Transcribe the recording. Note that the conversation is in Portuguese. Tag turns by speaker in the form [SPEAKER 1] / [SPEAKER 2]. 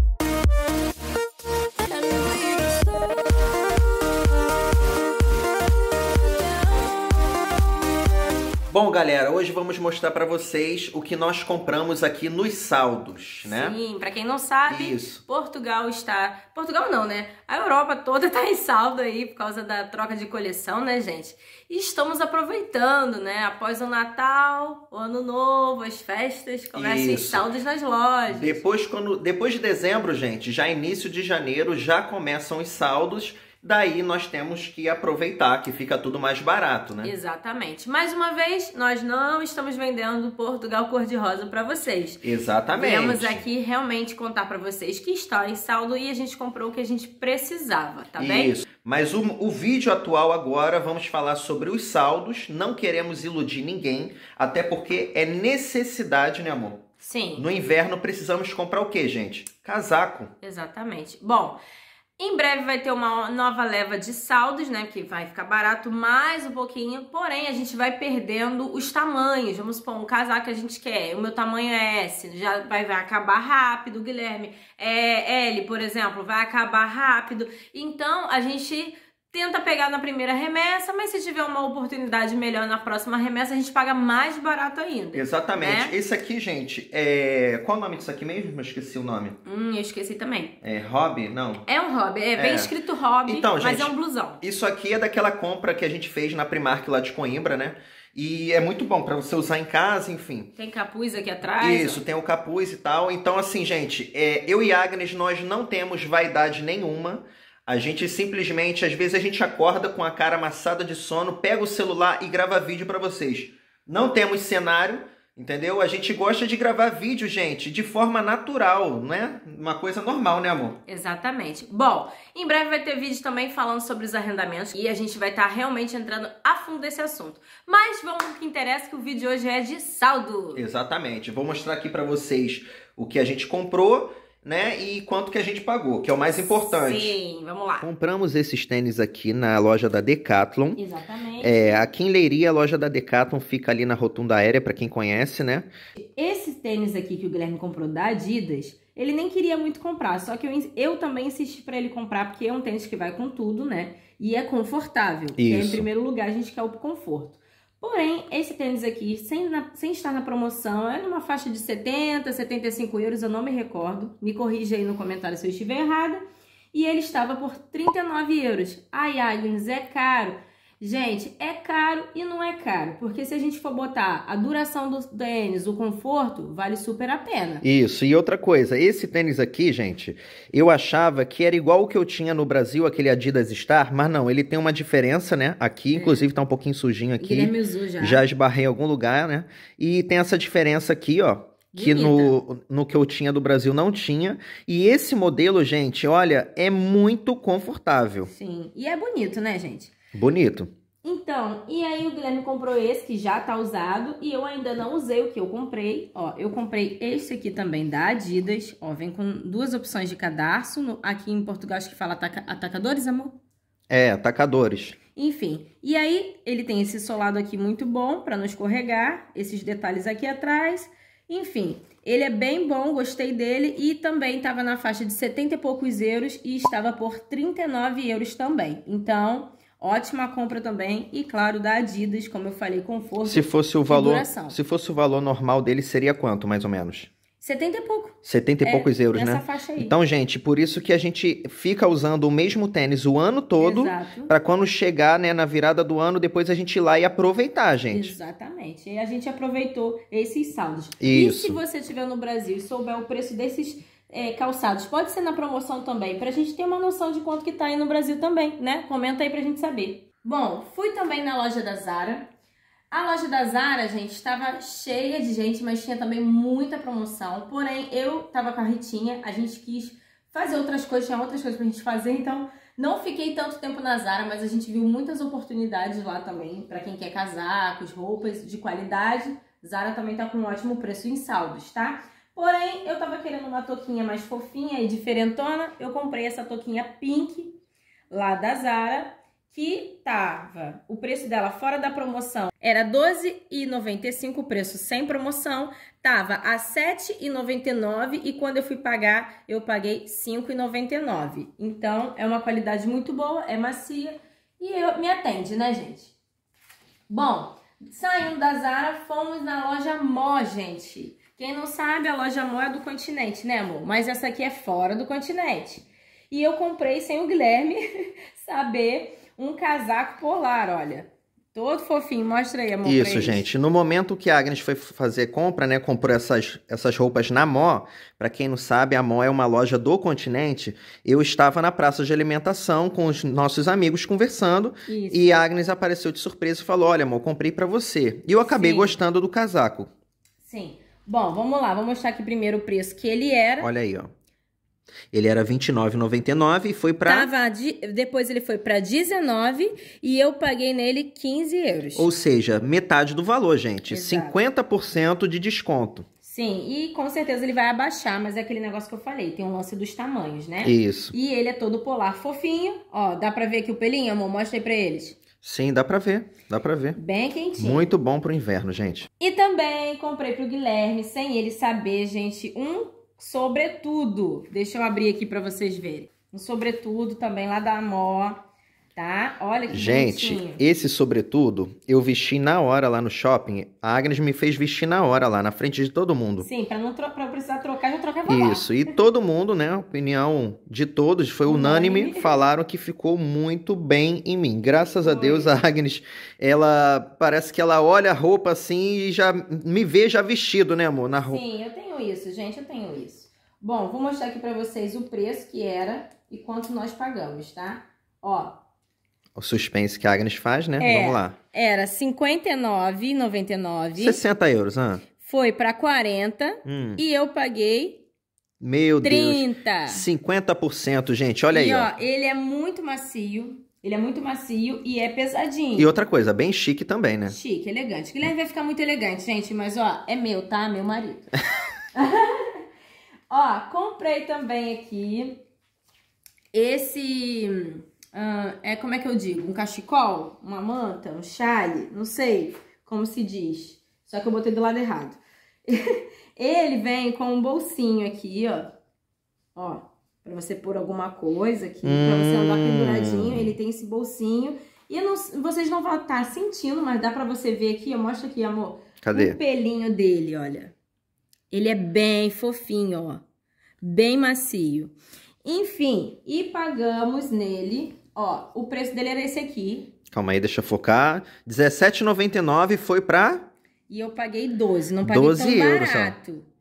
[SPEAKER 1] Bom, galera, hoje vamos mostrar pra vocês o que nós compramos aqui nos saldos, né?
[SPEAKER 2] Sim, pra quem não sabe,
[SPEAKER 1] Isso.
[SPEAKER 2] Portugal está... Portugal não, né? A Europa toda tá em saldo aí por causa da troca de coleção, né, gente? E estamos aproveitando, né? Após o Natal, o Ano Novo, as festas, começam os saldos nas lojas.
[SPEAKER 1] Depois, quando, depois de dezembro, gente, já início de janeiro, já começam os saldos. Daí nós temos que aproveitar, que fica tudo mais barato, né?
[SPEAKER 2] Exatamente. Mais uma vez, nós não estamos vendendo Portugal cor-de-rosa pra vocês.
[SPEAKER 1] Exatamente.
[SPEAKER 2] Viemos aqui realmente contar pra vocês que está em saldo e a gente comprou o que a gente precisava, tá bem?
[SPEAKER 1] Isso. Mas o, o vídeo atual agora vamos falar sobre os saldos. Não queremos iludir ninguém, até porque é necessidade, né, amor?
[SPEAKER 2] Sim,
[SPEAKER 1] No inverno precisamos comprar o quê, gente? Casaco.
[SPEAKER 2] exatamente. Bom, em breve vai ter uma nova leva de saldos, né? Que vai ficar barato mais um pouquinho. Porém, a gente vai perdendo os tamanhos. Vamos supor, um casaco que a gente quer. O meu tamanho é S, já vai, vai acabar rápido. Guilherme, é L, por exemplo, vai acabar rápido. Então, a gente tenta pegar na primeira remessa, mas se tiver uma oportunidade melhor na próxima remessa, a gente paga mais barato ainda.
[SPEAKER 1] Exatamente.
[SPEAKER 2] Né?
[SPEAKER 1] Esse aqui, gente, é. Qual o nome disso aqui mesmo? Eu esqueci o nome.
[SPEAKER 2] Hum, eu esqueci também.
[SPEAKER 1] É hobby? Não.
[SPEAKER 2] É um hobby, é, vem
[SPEAKER 1] É.
[SPEAKER 2] escrito hobby,
[SPEAKER 1] Então,
[SPEAKER 2] mas
[SPEAKER 1] gente,
[SPEAKER 2] é um blusão.
[SPEAKER 1] Isso aqui é daquela compra que a gente fez na Primark lá de Coimbra, né? E é muito bom pra você usar em casa, enfim.
[SPEAKER 2] Tem capuz aqui atrás.
[SPEAKER 1] Isso, tem o capuz e tal. Então, assim, gente, é, eu e Agnes, nós não temos vaidade nenhuma. A gente simplesmente, às vezes, a gente acorda com a cara amassada de sono, pega o celular e grava vídeo pra vocês. Não temos cenário, entendeu? A gente gosta de gravar vídeo, gente, de forma natural, né? Uma coisa normal, né, amor?
[SPEAKER 2] Exatamente. Bom, em breve vai ter vídeo também falando sobre os arrendamentos e a gente vai estar realmente entrando a fundo desse assunto. Mas vamos ao que interessa, que o vídeo hoje é de saldo.
[SPEAKER 1] Exatamente. Vou mostrar aqui pra vocês o que a gente comprou, né? E quanto que a gente pagou, que é o mais importante.
[SPEAKER 2] Sim, vamos lá.
[SPEAKER 1] Compramos esses tênis aqui na loja da Decathlon.
[SPEAKER 2] Exatamente.
[SPEAKER 1] É, aqui em Leiria, a loja da Decathlon fica ali na rotunda aérea, pra quem conhece, né?
[SPEAKER 2] Esse tênis aqui que o Guilherme comprou da Adidas, ele nem queria muito comprar, só que eu, eu também insisti pra ele comprar, porque é um tênis que vai com tudo, né? E é confortável. Que é, em
[SPEAKER 1] Isso.
[SPEAKER 2] primeiro lugar, a gente quer o conforto. Porém, esse tênis aqui, sem, na- sem estar na promoção, é numa faixa de 70, 75 euros, eu não me recordo. Me corrija aí no comentário se eu estiver errada. E ele estava por 39 euros. Ai, Agnes, é caro. Gente, é caro e não é caro, porque se a gente for botar a duração do tênis, o conforto, vale super a pena.
[SPEAKER 1] Isso, e outra coisa, esse tênis aqui, gente, eu achava que era igual o que eu tinha no Brasil, aquele Adidas Star, mas não, ele tem uma diferença, né? Aqui, inclusive, tá um pouquinho sujinho aqui.
[SPEAKER 2] Guilherme usou já.
[SPEAKER 1] Já esbarrei em algum lugar, né? E tem essa diferença aqui, ó. Que no, no que eu tinha do Brasil não tinha. E esse modelo, gente, olha, é muito confortável.
[SPEAKER 2] Sim, e é bonito, né, gente?
[SPEAKER 1] Bonito.
[SPEAKER 2] Então, e aí o Guilherme comprou esse que já tá usado e eu ainda não usei o que eu comprei. Ó, eu comprei esse aqui também da Adidas. Ó, vem com duas opções de cadarço. No- aqui em Portugal acho que fala ataca- atacadores, amor?
[SPEAKER 1] É, atacadores.
[SPEAKER 2] Enfim, e aí ele tem esse solado aqui muito bom para não escorregar, esses detalhes aqui atrás. Enfim, ele é bem bom, gostei dele e também estava na faixa de 70 e poucos euros e estava por 39 euros também. Então, ótima compra também e claro da Adidas, como eu falei, conforto.
[SPEAKER 1] Se fosse o valor,
[SPEAKER 2] duração.
[SPEAKER 1] se fosse o valor normal dele, seria quanto, mais ou menos?
[SPEAKER 2] 70 e pouco.
[SPEAKER 1] 70 e
[SPEAKER 2] É,
[SPEAKER 1] poucos euros,
[SPEAKER 2] nessa
[SPEAKER 1] né?
[SPEAKER 2] faixa aí.
[SPEAKER 1] Então, gente, por isso que a gente fica usando o mesmo tênis o ano todo. Pra quando chegar, né, na virada do ano, depois a gente ir lá e aproveitar, gente.
[SPEAKER 2] Exatamente. E a gente aproveitou esses saldos.
[SPEAKER 1] Isso.
[SPEAKER 2] E se você estiver no Brasil e souber o preço desses é, calçados, pode ser na promoção também, pra gente ter uma noção de quanto que tá aí no Brasil também, né? Comenta aí pra gente saber. Bom, fui também na loja da Zara. A loja da Zara, gente, estava cheia de gente, mas tinha também muita promoção. Porém, eu tava com a Ritinha, a gente quis fazer outras coisas, tinha outras coisas pra gente fazer, então não fiquei tanto tempo na Zara, mas a gente viu muitas oportunidades lá também, pra quem quer casacos, roupas de qualidade. Zara também tá com um ótimo preço em saldos, tá? Porém, eu tava querendo uma touquinha mais fofinha e diferentona. Eu comprei essa touquinha pink. lá da Zara, que tava, o preço dela fora da promoção era R$ 12,95, o preço sem promoção, tava a R$ 7,99 e quando eu fui pagar, eu paguei R$ 5,99. Então, é uma qualidade muito boa, é macia e eu, me atende, né, gente? Bom, saindo da Zara, fomos na loja Mó, gente. Quem não sabe, a loja Mó é do continente, né, amor? Mas essa aqui é fora do continente. E eu comprei sem o Guilherme saber um casaco polar, olha. Todo fofinho, mostra aí, amor.
[SPEAKER 1] Isso, gente. No momento que a Agnes foi fazer compra, né, comprou essas, essas roupas na Mó. Para quem não sabe, a Mó é uma loja do continente. Eu estava na praça de alimentação com os nossos amigos conversando
[SPEAKER 2] Isso.
[SPEAKER 1] e a Agnes apareceu de surpresa e falou: "Olha, amor, comprei para você". E eu acabei
[SPEAKER 2] Sim.
[SPEAKER 1] gostando do casaco.
[SPEAKER 2] Sim. Bom, vamos lá, vou mostrar aqui primeiro o preço que ele era.
[SPEAKER 1] Olha aí, ó. Ele era R$ 29,99 e foi para
[SPEAKER 2] Tava de- depois ele foi pra 19 e eu paguei nele 15 euros.
[SPEAKER 1] Ou seja, metade do valor, gente.
[SPEAKER 2] Exato.
[SPEAKER 1] 50% de desconto.
[SPEAKER 2] Sim, e com certeza ele vai abaixar, mas é aquele negócio que eu falei, tem um lance dos tamanhos, né?
[SPEAKER 1] Isso.
[SPEAKER 2] E ele é todo polar fofinho. Ó, dá pra ver aqui o pelinho, amor? Mostra aí pra eles.
[SPEAKER 1] Sim, dá pra ver. Dá pra ver.
[SPEAKER 2] Bem quentinho.
[SPEAKER 1] Muito bom pro inverno, gente.
[SPEAKER 2] E também comprei pro Guilherme, sem ele saber, gente, um sobretudo. Deixa eu abrir aqui pra vocês verem. Um sobretudo também lá da Amor, tá? Olha que
[SPEAKER 1] Gente,
[SPEAKER 2] bonitinho.
[SPEAKER 1] esse sobretudo eu vesti na hora lá no shopping. A Agnes me fez vestir na hora lá, na frente de todo mundo.
[SPEAKER 2] Sim, pra não tro pra eu precisar trocar, já trocava lá.
[SPEAKER 1] Isso, e todo mundo, né? A opinião de todos foi unânime,
[SPEAKER 2] Unânime.
[SPEAKER 1] falaram que ficou muito bem em mim. Graças a
[SPEAKER 2] Foi.
[SPEAKER 1] Deus, a Agnes, ela parece que ela olha a roupa assim e já me vê já vestido, né, amor? Na roupa.
[SPEAKER 2] Sim, eu tenho isso, gente, eu tenho isso. Bom, vou mostrar aqui pra vocês o preço que era e quanto nós pagamos, tá? Ó,
[SPEAKER 1] O suspense que a Agnes faz, né?
[SPEAKER 2] É.
[SPEAKER 1] Vamos lá.
[SPEAKER 2] era R$ 59,99.
[SPEAKER 1] 60 euros, ah.
[SPEAKER 2] Foi pra 40
[SPEAKER 1] Hum,
[SPEAKER 2] e eu paguei
[SPEAKER 1] meu Deus.
[SPEAKER 2] 30.
[SPEAKER 1] 50%, gente. Olha aí,
[SPEAKER 2] e
[SPEAKER 1] ó.
[SPEAKER 2] ó, ele é muito macio. Ele é muito macio e é pesadinho.
[SPEAKER 1] E outra coisa, bem chique também, né?
[SPEAKER 2] Chique, elegante. Guilherme vai ficar muito elegante, gente, mas ó, é meu, tá? Meu marido. ó, comprei também aqui esse. Ah, é como é que eu digo? Um cachecol? Uma manta? Um chale? Não sei como se diz. Só que eu botei do lado errado. Ele vem com um bolsinho aqui, ó. Ó, pra você pôr alguma coisa aqui, pra você andar
[SPEAKER 1] Hum.
[SPEAKER 2] penduradinho. Ele tem esse bolsinho. E não- vocês não vão estar sentindo, mas dá pra você ver aqui. Eu mostro aqui, amor.
[SPEAKER 1] Cadê?
[SPEAKER 2] O pelinho dele, olha. Ele é bem fofinho, ó. Bem macio. Enfim, e pagamos nele, ó. O preço dele era esse aqui.
[SPEAKER 1] Calma aí, deixa eu focar. R$17,99 foi pra.
[SPEAKER 2] E eu paguei 12, não paguei
[SPEAKER 1] 12
[SPEAKER 2] tão
[SPEAKER 1] euros,
[SPEAKER 2] barato.